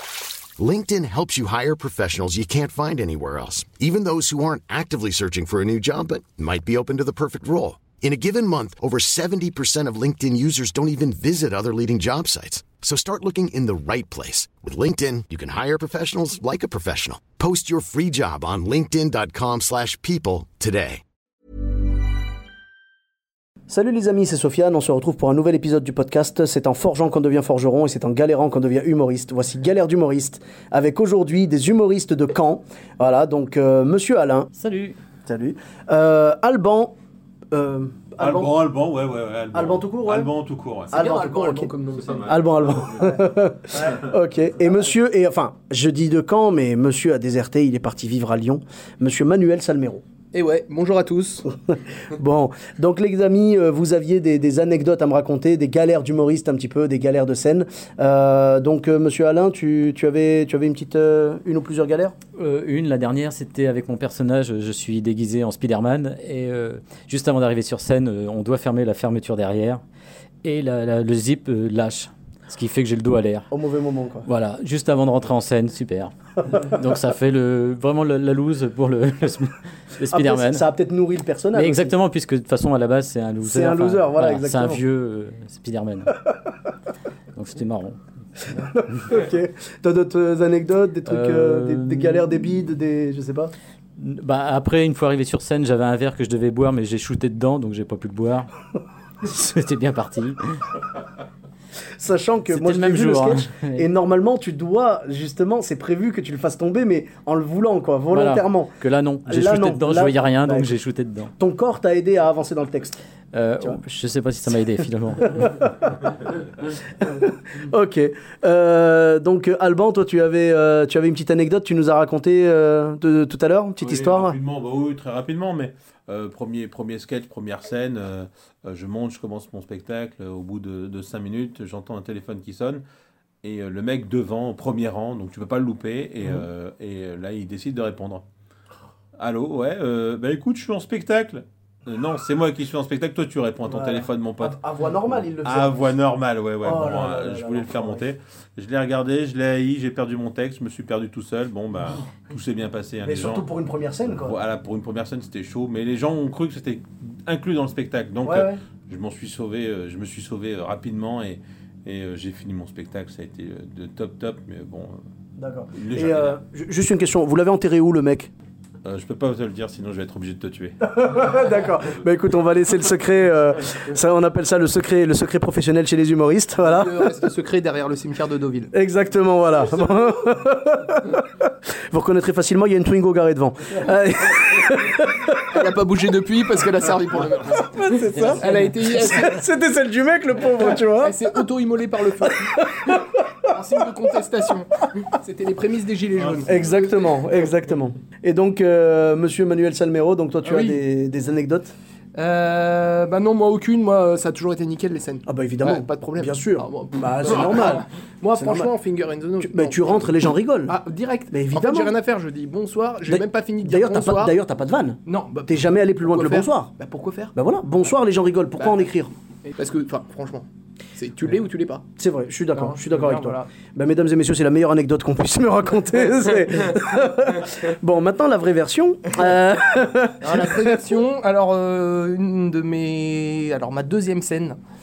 LinkedIn helps you hire professionals you can't find anywhere else, even those who aren't actively searching for a new job but might be open to the perfect role. In a given month, over 70% of LinkedIn users don't even visit other leading job sites. So start looking in the right place. With LinkedIn, you can hire professionals like a professional. Post your free job on linkedin.com/people slash people today. Salut les amis, c'est Sofiane, on se retrouve pour un nouvel épisode du podcast. C'est en forgeant qu'on devient forgeron et c'est en galérant qu'on devient humoriste. Voici Galère d'humoriste avec aujourd'hui des humoristes de Caen. Voilà, donc euh, monsieur Alain. Salut. Salut. Euh, Alban. euh, Alban, Alban, ouais, ouais, ouais. Alban, Alban tout court, ouais. Alban tout court, ouais. Alban bien, tout court, Alban ok. comme nom. pas mal. Alban, Alban. ok. Et monsieur, et enfin, je dis de Caen, mais monsieur a déserté, il est parti vivre à Lyon. Monsieur Manuel Salmero. Et ouais, bonjour à tous. Bon, donc les amis, euh, vous aviez des, des anecdotes à me raconter, des galères d'humoristes un petit peu, des galères de scène. Euh, donc, euh, monsieur Alain, tu, tu avais, tu avais une petite, euh, une ou plusieurs galères Euh, une, la dernière, c'était avec mon personnage. Je suis déguisé en Spider-Man. Et euh, juste avant d'arriver sur scène, euh, on doit fermer la fermeture derrière. Et la- la- le zip euh, lâche. Ce qui fait que j'ai le dos à l'air. Au mauvais moment, quoi. Voilà, juste avant de rentrer en scène, super. Donc ça fait le, vraiment la, la loose pour le, le sm- le Après, Spider-Man. ça- ça a peut-être nourri le personnage. Mais aussi. exactement, puisque de toute façon, à la base, c'est un loser. C'est un loser, voilà, C'est un exactement. vieux euh, Spider-Man. Donc c'était marrant. Ok. T'as d'autres anecdotes, des trucs, euh, Euh, des, des galères, des bides, des, je sais pas. Bah, après, une fois arrivé sur scène, j'avais un verre que je devais boire, mais j'ai shooté dedans, donc j'ai pas pu le boire. C'était bien parti. Sachant que C'était moi, le je même t'ai vu le jour, sketch, hein. Ouais. et normalement, tu dois justement, c'est prévu que tu le fasses tomber, mais en le voulant, quoi, Voilà. volontairement. Que là, non. J'ai Là, shooté non. dedans, Là- je voyais rien, donc Ouais. j'ai shooté dedans. Ton corps t'a aidé à avancer dans le texte. Euh, Tu vois. je sais pas si ça m'a aidé finalement. Ok. Euh, donc euh, Alban, toi tu avais, euh, tu avais une petite anecdote, tu nous as raconté euh, de, de tout à l'heure, une petite Oui, histoire. rapidement, bah Oui, très rapidement, mais euh, premier, premier sketch, première scène, euh, euh, je monte, je commence mon spectacle, au bout de, de 5 minutes, j'entends un téléphone qui sonne, et euh, le mec devant, au premier rang, donc tu peux pas le louper, Mhm. et, euh, et, euh, là il décide de répondre. Allô, ouais, euh, bah écoute, je suis en spectacle. Euh, non, c'est moi qui suis en spectacle, toi tu réponds à ton Ouais. téléphone, mon pote. À voix normale, il le Ah, voix normale, ouais, ouais. Oh Bon, là là euh, là je là voulais là, le faire ouais. monter. Je l'ai regardé, je l'ai haï, j'ai perdu mon texte, je me suis perdu tout seul. Bon, bah, tout s'est bien passé. hein, les gens. Oh. pour une première scène, Voilà, pour une première scène, c'était chaud, mais les gens ont cru que c'était inclus dans le spectacle. Donc, euh, je m'en suis sauvé, euh, je me suis sauvé euh, rapidement et, et, euh, j'ai fini mon spectacle. Ça a été euh, de top top, mais bon, D'accord. euh, léger. Et euh, ju- juste une question, vous l'avez enterré où le mec Euh, je peux pas te le dire, sinon je vais être obligé de te tuer. D'accord. Bah écoute, on va laisser le secret. euh, ça, on appelle ça le secret, le secret professionnel chez les humoristes. Voilà. Le reste secret derrière le cimetière de Deauville. Exactement, voilà. vous reconnaîtrez facilement, il y a une Twingo garée devant. Allez. Elle n'a pas bougé depuis parce qu'elle a servi pour le même principe. C'est ça. Elle a été. Elle s'est- C'était celle du mec, le pauvre, tu vois. elle s'est auto-immolée par le feu. En signe de contestation. C'était les prémices des Gilets jaunes. Exactement, exactement. Et donc, euh, monsieur Manuel Salmero, donc toi, tu Ah as oui. des, des anecdotes Euh, bah non, moi aucune. Moi, euh, ça a toujours été nickel les scènes. Ah, bah évidemment, Ouais, pas de problème. Bien sûr. Ah, bon, pff. bah, c'est normal. Moi, C'est franchement, normal. finger in the nose. Tu, bah, tu rentres et les gens rigolent. Ah, direct. Mais En fait, évidemment. j'ai rien à faire. Je dis bonsoir. J'ai D'a- même pas fini de dire D'ailleurs, t'as pas, bonsoir. d'ailleurs, t'as pas de vanne. non, bah, T'es jamais allé plus loin que pourquoi le faire bonsoir. Bah pourquoi faire Bah voilà, bonsoir, les gens rigolent. Pourquoi Bah. en écrire Et Parce que, enfin, franchement, c'est tu l'es ou tu l'es pas. C'est vrai, je suis d'accord, Non, je suis d'accord avec toi. voilà. Bah, mesdames et messieurs, c'est la meilleure anecdote qu'on puisse me raconter. c'est- bon, maintenant, la vraie version. Euh, Alors, la préversion, alors euh, une de mes, alors ma deuxième scène,